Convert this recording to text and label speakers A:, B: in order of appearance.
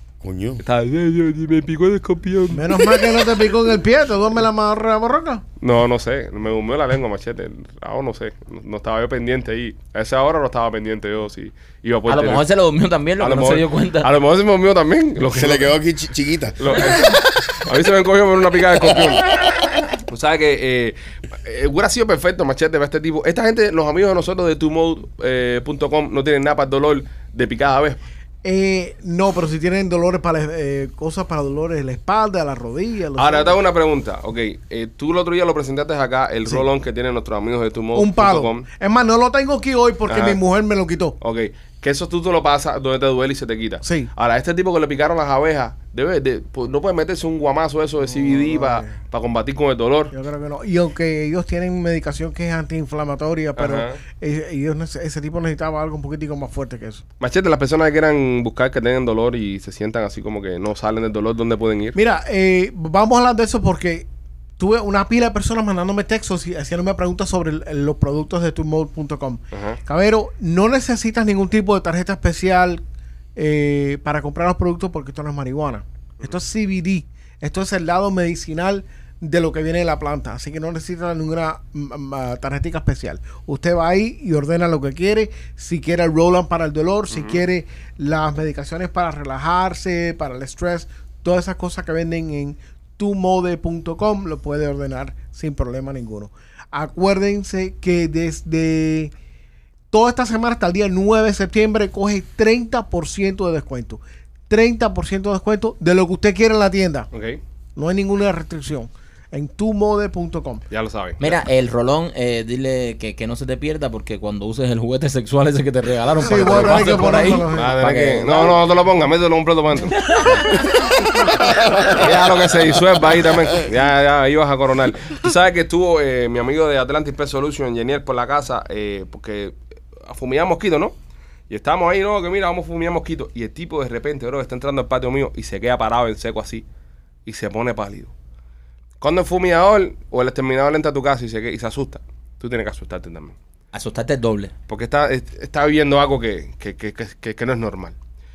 A: Coño.
B: Estaba, "Ay, ay, me picó el escorpión.
C: Menos mal que no te picó en el pie, te duerme la marra borroca.
B: No, no sé, me durmió la lengua, machete. Ahora no sé, no, no estaba yo pendiente ahí. A esa hora no estaba pendiente yo, sí. Iba por
D: A lo
B: teléfono.
D: mejor se lo durmió también, lo
B: A
D: que
B: lo
D: no
B: mejor-
D: se dio cuenta.
B: A lo mejor se me durmió también. Lo que-
A: Se le quedó aquí chi- chiquita.
B: Lo- eh, a mí se me encogió por una picada de escorpión. Tú sabes que eh, eh, hubiera sido perfecto, machete, para este tipo. Esta gente, los amigos de nosotros de tumode.com no tienen nada para el dolor de picada vez.
C: Eh, no, pero si tienen dolores para eh, cosas para dolores en la espalda, la rodilla. los
B: Ahora te hago
C: hombros.
B: una pregunta. Ok, eh, tú el otro día lo presentaste acá, el rolón que tienen nuestros amigos de tumode.com.
C: un palo. Es más, no lo tengo aquí hoy porque
B: Ajá.
C: mi mujer me lo quitó.
B: Ok, que eso tú te lo pasas donde te duele y se te quita.
C: Sí.
B: Ahora, este tipo que le picaron las abejas, debe, de- pues, no puede meterse un guamazo eso de CBD para combatir con el dolor.
C: Yo creo que no. Y aunque ellos tienen medicación que es antiinflamatoria, pero
B: Ajá.
C: eh, ellos, nece- ese tipo necesitaba algo un poquitico más fuerte que eso.
B: Machete, las personas que quieran buscar que tengan dolor y se sientan así como que no salen del dolor, ¿dónde pueden ir?
C: Mira, eh, vamos a hablar de eso porque tuve una pila de personas mandándome textos y haciéndome preguntas sobre el- el- los productos de tumode.com.
B: Ajá.
C: Cabero, no necesitas ningún tipo de tarjeta especial eh, para comprar los productos porque esto no es marihuana. Esto es CBD. Esto es el lado medicinal de lo que viene de la planta. Así que no necesitas ninguna mm, mm, tarjetica especial. Usted va ahí y ordena lo que quiere. Si quiere el Roland para el dolor, si quiere las medicaciones para relajarse, para el estrés, todas esas cosas que venden en tumode.com lo puede ordenar sin problema ninguno. Acuérdense que desde toda esta semana hasta el día 9 de septiembre coge 30% de descuento. 30% de descuento de lo que usted quiera en la tienda.
B: Ok,
C: No hay ninguna restricción. En tumode.com.
B: ya lo saben.
D: Mira, el rolón, eh, dile que, que no se te pierda porque cuando uses el juguete sexual ese que te regalaron,
C: Sí,
D: para que
C: voy a
D: te
C: tener
D: pase
C: que
D: por ahí.
C: ponerlo, sí.
B: Va a
D: para
B: tener
D: que-
B: que- no, no, no te lo pongas, mételo un plato para adentro. ya lo que se disuelva ahí también. Ya, ya, ahí vas a coronar. Tú sabes que estuvo eh, mi amigo de Atlantic Pest Solution, Engineer, por la casa, eh, porque fumigaba mosquitos, ¿no? Y estábamos ahí, no, que mira, vamos a fumigar mosquitos. Y el tipo de repente, bro, está entrando al patio mío y se queda parado en seco así y se pone pálido. Cuando el fumigador o el exterminador entra a tu casa y se, que- y se asusta, tú tienes que asustarte también.
D: Asustarte el doble.
B: Porque está, es- está viendo algo que, que- que- que- que- que no es normal.